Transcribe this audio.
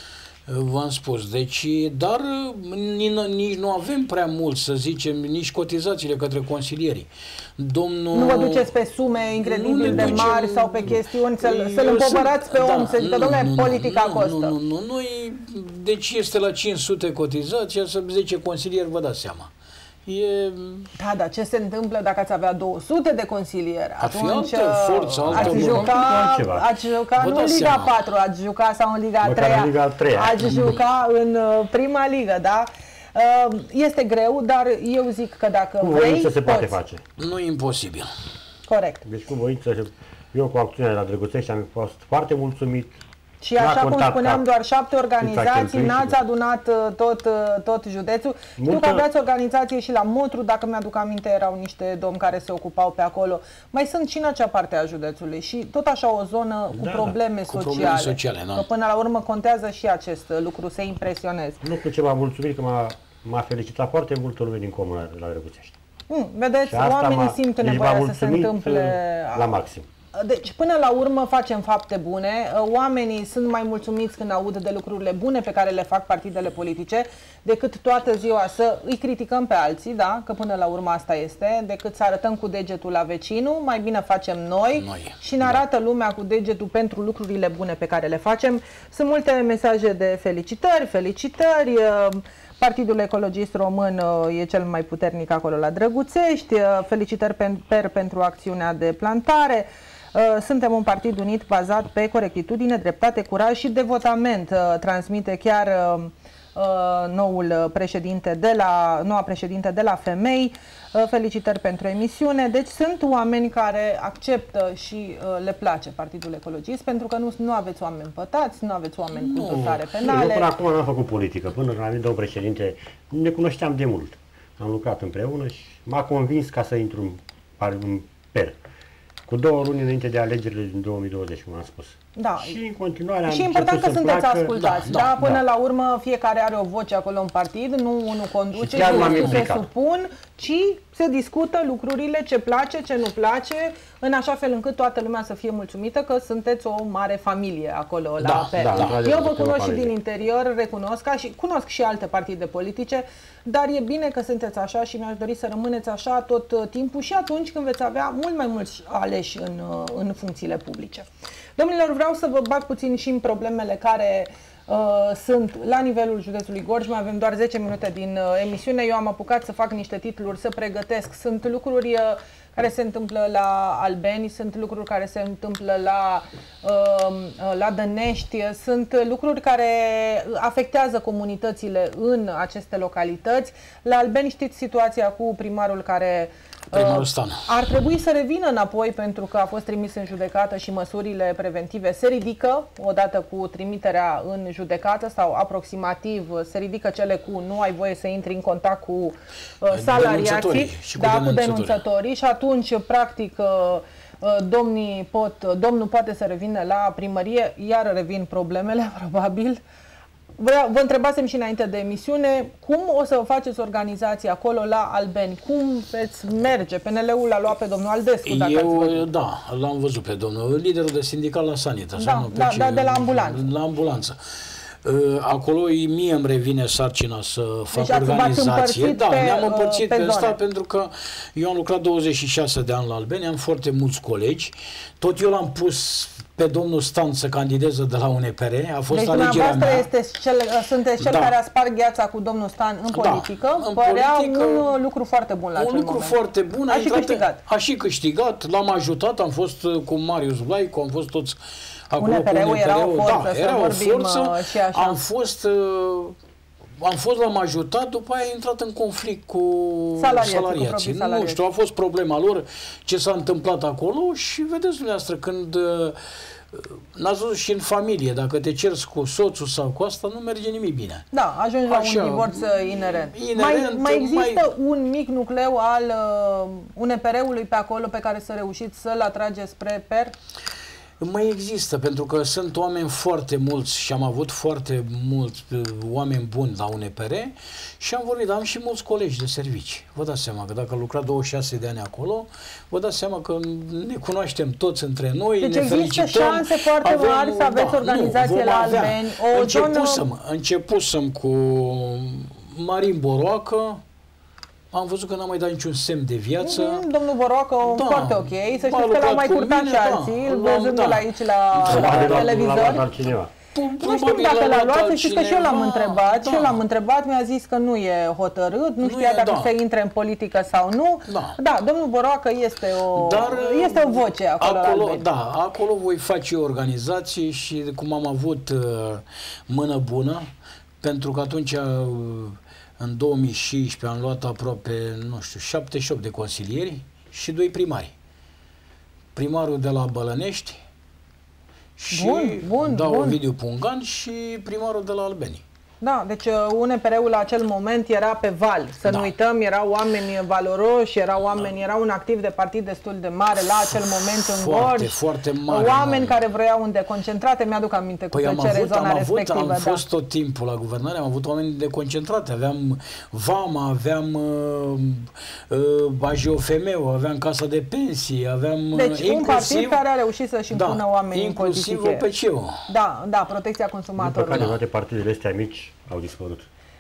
v-am spus. Deci, dar nici, nici nu avem prea mult, să zicem, nici cotizațiile către consilieri. Domnul... Nu vă duceți pe sume Nu incredibil ne de ducem- mari sau pe chestiuni, să-l, Eu să-l împovărați pe sunt- om, să zică, domnule, politica nu, costă. Nu, nu, nu, noi, deci este la 500 cotizația, să 10 consilieri, vă dați seama. E, Da, dar ce se întâmplă dacă ați avea 200 de consilieri? Ar fi Atunci altă uh, forță, altă ați muncă. juca, Altceva. ați juca Vă nu în dați Liga seama. 4, ați juca sau în Liga Măcar 3, în Liga a treia. ați juca în uh, prima ligă, da? Uh, Este greu, dar eu zic că dacă Cu vrei, voință se poate poți. face. nu e imposibil. Corect. Deci cu voință, eu cu acțiunea la Drăguțești am fost foarte mulțumit. Și N-a așa cum contat spuneam, ca- doar șapte organizații, cheltuit n-ați și- adunat uh, tot, uh, tot județul. Știu că Multă- aveați organizație și la Motru, dacă mi-aduc aminte, erau niște domni care se ocupau pe acolo. Mai sunt și în acea parte a județului și tot așa o zonă cu Da, da, probleme cu sociale. probleme sociale, da. Că până la urmă contează și acest uh, lucru, să impresionezi. Lucru ce m-a mulțumit că m-a, m-a felicitat foarte multă lume din comună la Drăguțești. Mm, vedeți, Și asta oamenii m-a- simt deci m-a nevoia să se mulțumit, întâmple uh, la maxim. Deci, până la urmă, facem fapte bune. Oamenii sunt mai mulțumiți când aud de lucrurile bune pe care le fac partidele politice, decât toată ziua să îi criticăm pe alții, da? Că până la urmă asta este, decât să arătăm cu degetul la vecinul, mai bine facem noi, Noi, și ne arată lumea cu degetul pentru lucrurile bune pe care le facem. Sunt multe mesaje de felicitări, felicitări. uh, Partidul Ecologist Român uh, e cel mai puternic acolo la Drăguțești. uh, Felicitări pen- per pentru acțiunea de plantare. Uh, Suntem un partid unit bazat pe corectitudine, dreptate, curaj și devotament. uh, Transmite chiar uh, uh, noul președinte de la, noua președinte de la Femei. Uh, Felicitări pentru emisiune. Deci sunt oameni care acceptă și uh, le place Partidul Ecologist pentru că nu, nu aveți oameni pătați, nu aveți oameni cu dosare Eu penale. până acum n-am făcut politică. Până când am venit domnul președinte, ne cunoșteam de mult. Am lucrat împreună și m-a convins ca să intru în, par- în PER. Cu două luni înainte de alegerile din 2020, cum am spus. Da. Și în continuare am Și e important că început să-mi sunteți placă- ascultați, da, da, Până da. la urmă fiecare are o voce acolo în partid, nu unul conduce, Și chiar nu m-am restul se implicat. supun, ci se discută lucrurile, ce place, ce nu place, în așa fel încât toată lumea să fie mulțumită că sunteți o mare familie acolo la Da, PER. da, într-adevăr, Eu vă suntem o cunosc și familie. din interior, recunosc, ca și, cunosc și alte partide politice, dar e bine că sunteți așa și mi-aș dori să rămâneți așa tot uh, timpul și atunci când veți avea mult mai mulți aleși în, uh, în funcțiile publice. Domnilor, vreau să vă bag puțin și în problemele care uh, sunt la nivelul județului Gorj. Mai avem doar 10 minute din uh, emisiune. Eu am apucat să fac niște titluri, să pregătesc. Sunt lucruri uh, care se întâmplă la Albeni, sunt lucruri care se întâmplă la, uh, la Dănești, sunt lucruri care afectează comunitățile în aceste localități. La Albeni știți situația cu primarul care Primarul Stan. Ar trebui să revină înapoi pentru că a fost trimis în judecată și măsurile preventive se ridică odată cu trimiterea în judecată sau aproximativ se ridică cele cu nu ai voie să intri în contact cu uh, salariații, și cu da, cu denunțătorii. denunțătorii și atunci practic uh, uh, domnii pot, domnul poate să revină la primărie, iar revin problemele probabil. Vreau, vă întrebasem și înainte de emisiune, cum o să faceți organizația acolo la Albeni? Cum veți merge? PNL-ul l-a luat pe domnul Aldescu, dacă ați Eu, văzut. da, l-am văzut pe domnul, liderul de sindicat la Sanitas. Da, nu? Pe da, ce- da, de la ambulanță. La ambulanță. Uh, Acolo mie îmi revine sarcina să fac Deci ați- v-ați organizație. împărțit Da, pe, ne-am uh, împărțit pe pe, zone. asta pentru că eu am lucrat 26 de ani la Albeni, am foarte mulți colegi. Tot eu l-am pus pe domnul Stan să candideze de la UNPR, a fost Deci alegerea dumneavoastră mea. este cel, sunteți cel Da. care a spart gheața cu domnul Stan în Da, politică. în Părea politică, un lucru foarte bun la un acel lucru moment. foarte bun. A și intrat- câștigat. A și câștigat, l-am ajutat, am fost uh, cu Marius Vlaicu, am fost toți acolo UNPR-ul cu era o UNPR-ul. forță, da, să era o vorbim, forță. uh, și așa. Am fost uh, am fost, l-am ajutat, după aia a intrat în conflict cu Salariații, cu salariații. proprii Nu salariați. știu, a fost problema lor, ce s-a întâmplat acolo și vedeți dumneavoastră când uh, N-ați văzut și în familie, dacă te cerți cu soțul sau cu asta, nu merge nimic bine. Da, ajungi la Așa, un divorț uh, inerent. inerent, mai, mai există mai- un mic nucleu al uh, UNPR-ului pe acolo pe care să reușiți să-l atrageți spre PER? Mai există, pentru că sunt oameni foarte mulți și am avut foarte mulți uh, oameni buni la UNPR și am vorbit, am și mulți colegi de servici. Vă dați seama că dacă am lucrat 26 de ani acolo, vă dați seama că ne cunoaștem toți între noi, Deci ne există felicităm. șanse foarte mari să aveți organizație vom la avea. Albeni, o începusem, începusem cu Marin Boroacă, am văzut că n-am mai dat niciun semn de viață. Mhm, Domnul Boroacă, Da. foarte ok. Să A știți că lucrat l-au mai cu curtat mine, și da. alții, îl L-am- văzându-l da. aici la, la Probabil l-a- l-a luat televizor. altcineva. Nu știu Probabil dacă l-a l-a luat, să luat știți că și eu l-am altcineva, întrebat, și eu da. l-am întrebat, mi-a zis că nu e hotărât, nu, Nu știa e, dacă da. să intre în politică sau nu. Da. da domnul Boroacă este o, Dar este o voce acolo, la acolo, Albeni. da, acolo voi face o organizație și cum am avut uh, mână bună, pentru că atunci uh, în 2016 am luat aproape, nu știu, 78 de consilieri și doi primari. Primarul de la Bălănești și Bun, bun, da, bun. Ovidiu Pungan și primarul de la Albeni. Da, deci uh, UNPR-ul la acel moment era pe val. Să Da. nu uităm, erau oameni valoroși, erau oameni, era un activ de partid destul de mare la acel moment în Foarte, Gorj. foarte mare, Oameni da. care vreau unde concentrate, mi-aduc aminte cu Păi am plăcere avut, am zona avut, respectivă. am da. fost tot timpul la guvernare, am avut oameni de concentrate, aveam VAMA, aveam uh, uh, AJOFM-ul, aveam Casa de Pensii, aveam uh, Deci un partid care a reușit să-și da, impună oamenii în inclusiv poziție. OPC-ul. Da, da, protecția Din consumatorilor. păcate, toate partidele astea mici au dispărut.